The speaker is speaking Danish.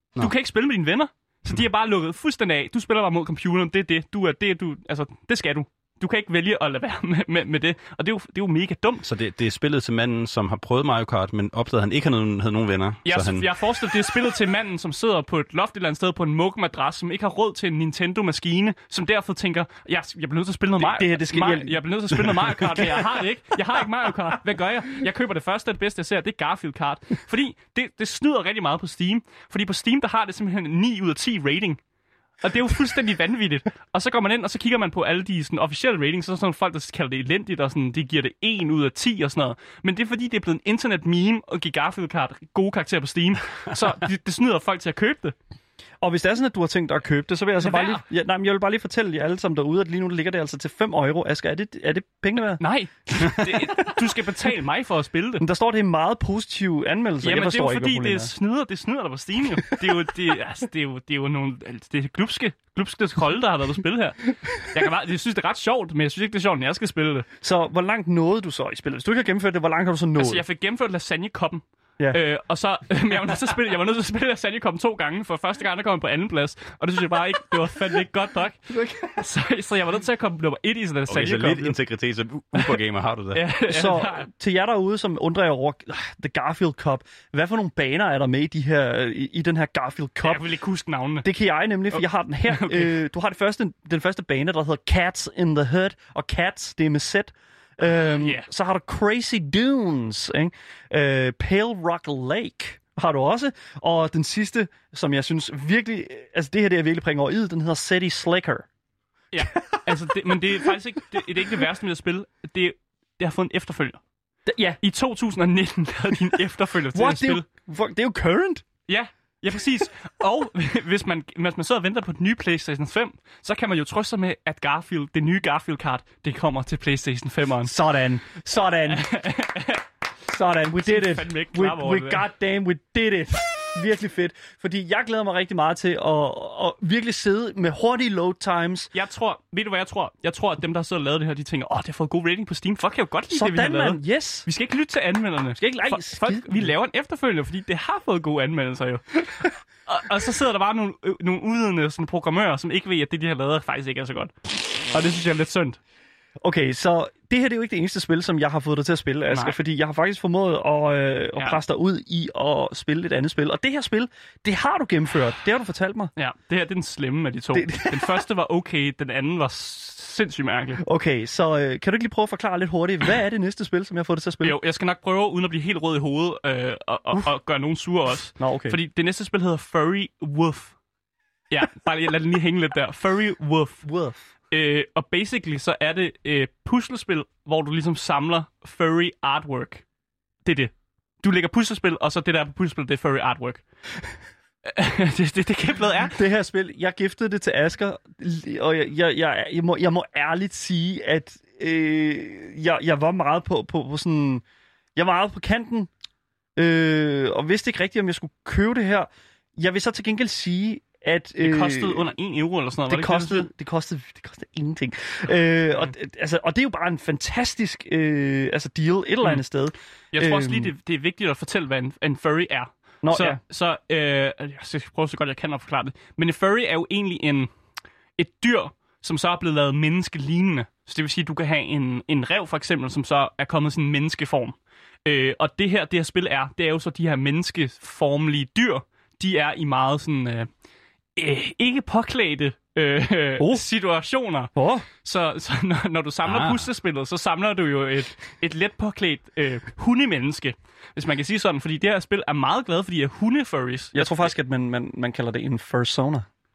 Nå. Du kan ikke spille med dine venner. Så de er bare lukket fuldstændig af. Du spiller bare mod computeren. Det er det. Du er det, du... Altså, det skal du. Du kan ikke vælge at lade være med, med, med det. Og det er, jo, det er jo mega dumt. Så det, det er spillet til manden, som har prøvet Mario Kart, men opdagede, at han ikke havde nogen, havde nogen venner. Jeg, så han, jeg forestiller, det er spillet til manden, som sidder på et loft et eller andet sted på en mugmadras, som ikke har råd til en Nintendo-maskine, som derfor tænker, jeg, jeg bliver nødt til at spille noget Det- Mario, det her, det skal Mario, hjælpe." jeg bliver nødt til at spille noget Mario Kart, men jeg har det ikke. Jeg har ikke Mario Kart. Hvad gør jeg? Jeg køber det første og det bedste, jeg ser, det er Garfield Kart. Fordi det, det snyder rigtig meget på Steam. Fordi på Steam, der har det simpelthen en 9 ud af 10 rating. Og det er jo fuldstændig vanvittigt. Og så går man ind, og så kigger man på alle de sådan, officielle ratings, så er der sådan nogle folk, der kalder det elendigt, og sådan, de giver det 1 ud af 10 og sådan noget. Men det er fordi, det er blevet en internet meme at give Garfield Kart gode karakterer på Steam. Så det, det snyder folk til at købe det. Og hvis det er sådan, at du har tænkt dig at købe det, så vil jeg altså Lad bare være. lige, ja, nej, men jeg vil bare lige fortælle jer alle sammen derude, at lige nu ligger det altså til 5 euro. Asger, er det, er det pengene værd? Nej, det, du skal betale mig for at spille det. Men der står det i meget positive anmeldelser. jeg Jamen, det er jo forstår ikke, fordi, det hvad problemet er. snyder, det snyder dig på Steam jo. Det er jo, det, altså, det er jo, det er jo nogle, altså, det er glupske, glupske hold, der har været på spil her. Jeg, kan bare, jeg synes, det er ret sjovt, men jeg synes ikke, det er sjovt, når jeg skal spille det. Så hvor langt nåede du så i spillet? Hvis du ikke har gennemført det, hvor langt har du så nået? Altså, jeg fik gennemført lasagnekoppen. Ja. Ja. Øh, og så, men jeg var nødt til at spille, jeg var nødt til at spille lasagnekoppen to gange, for første gang, der kom jeg på anden plads. Og det synes jeg bare ikke, det var fandme ikke godt nok. Så, så jeg var nødt til at komme nummer et i sådan en okay, så lasagnekoppen. lidt integritet som u- Ubergamer har du der. ja, ja, Så der- til jer derude, som undrer jer over ah, The Garfield Cup, hvad for nogle baner er der med i, de her, i, i den her Garfield Cup? Jeg vil ikke huske navnene. Det kan jeg nemlig, for jeg har den her. Okay. Okay. Øh, du har det første, den første bane, der hedder Cats in the Hood, og Cats, det er med Z. Øhm, Ja. Så har du Crazy Dunes, ikke? Øh, Pale Rock Lake har du også. Og den sidste, som jeg synes virkelig, altså det her, det er virkelig prikker over i, den hedder City Slicker. Ja, altså, det, men det er faktisk ikke det, det, er ikke det værste med at spille. Det, det har fået en efterfølger. D- ja. I 2019 havde din efterfølger til What? at Det er, jo, spille. fuck, det er jo current. Ja, ja præcis. Og hvis man, hvis man sidder og venter på den nye PlayStation 5, så kan man jo trøste sig med, at Garfield, det nye Garfield-kart, det kommer til PlayStation 5'eren. Sådan. Sådan. Sådan. We did it. fandme ikke We, klar over we det der. goddamn, we did it. Virkelig fedt. Fordi jeg glæder mig rigtig meget til at, at virkelig sidde med hurtige load times. Jeg tror, ved du hvad jeg tror? Jeg tror, at dem, der sidder og lavet det her, de tænker, åh, oh, det har fået god rating på Steam. Fuck, jeg kan jo godt lide det, vi har Sådan, lavet. man. Yes. Vi skal ikke lytte til anmelderne. Vi skal ikke lege folk, skid. Vi laver en efterfølger, fordi det har fået gode anmeldelser jo. og, og, så sidder der bare nogle, øh, nogle udvidende sådan, programmører, som ikke ved, at det, de har lavet, faktisk ikke er så godt. Og det synes jeg er lidt synd. Okay, så det her det er jo ikke det eneste spil, som jeg har fået dig til at spille, Asger, Nej. fordi jeg har faktisk formået at, øh, at Ja. presse dig ud i at spille et andet spil. Og det her spil, det har du gennemført. Det har du fortalt mig. Ja, det her det er den slemme af de to. Det- Den første var okay, den anden var sindssygt mærkelig. Okay, så øh, kan du ikke lige prøve at forklare lidt hurtigt, hvad er det næste spil, som jeg har fået dig til at spille? Jo, jeg skal nok prøve, uden at blive helt rød i hovedet, øh, og, og, og gøre nogen sure også. Nå, okay. Fordi det næste spil hedder Furry Wolf. Ja, bare lige, lad den lige hænge lidt der. Furry Wolf. Wolf. Øh, og basically så er det øh, puslespil, hvor du ligesom samler furry artwork. Det er det. Du lægger puslespil, og så det der er på puslespil, det er furry artwork. det, det, det kæblet er. Det her spil, jeg giftede det til Asker, og jeg, jeg, jeg, jeg, må, jeg må ærligt sige, at øh, jeg, jeg var meget på, på, på sådan... Jeg var meget på kanten, øh, og vidste ikke rigtigt, om jeg skulle købe det her. Jeg vil så til gengæld sige, at... Øh, Det kostede under 1 euro eller sådan noget. var det ikke du kostede, det, kostede, det kostede ingenting. Øh, og, altså, og det er jo bare en fantastisk øh, altså deal et eller andet Mm. sted. Jeg tror også Øhm. lige, det, det er vigtigt at fortælle, hvad en, en furry er. Nå, så ja. så øh, jeg skal prøve så godt, jeg kan at forklare det. Men en furry er jo egentlig en, et dyr, som så er blevet lavet menneskelignende. Så det vil sige, at du kan have en, en rev for eksempel, som så er kommet i sådan en menneskeform. Øh, og det her, det her spil er, det er jo så de her menneskeformlige dyr, de er i meget sådan øh, øh, ikke påklædte øh, Oh. oh. situationer. Hvor? Så, så når, når du samler Ah. ah. puslespillet, så samler du jo et, et let påklædt øh, hundemenneske, hvis man kan sige sådan. Fordi det her spil er meget glad, fordi de er hundefurries. Jeg tror faktisk, at man, man, man kalder det en fursona.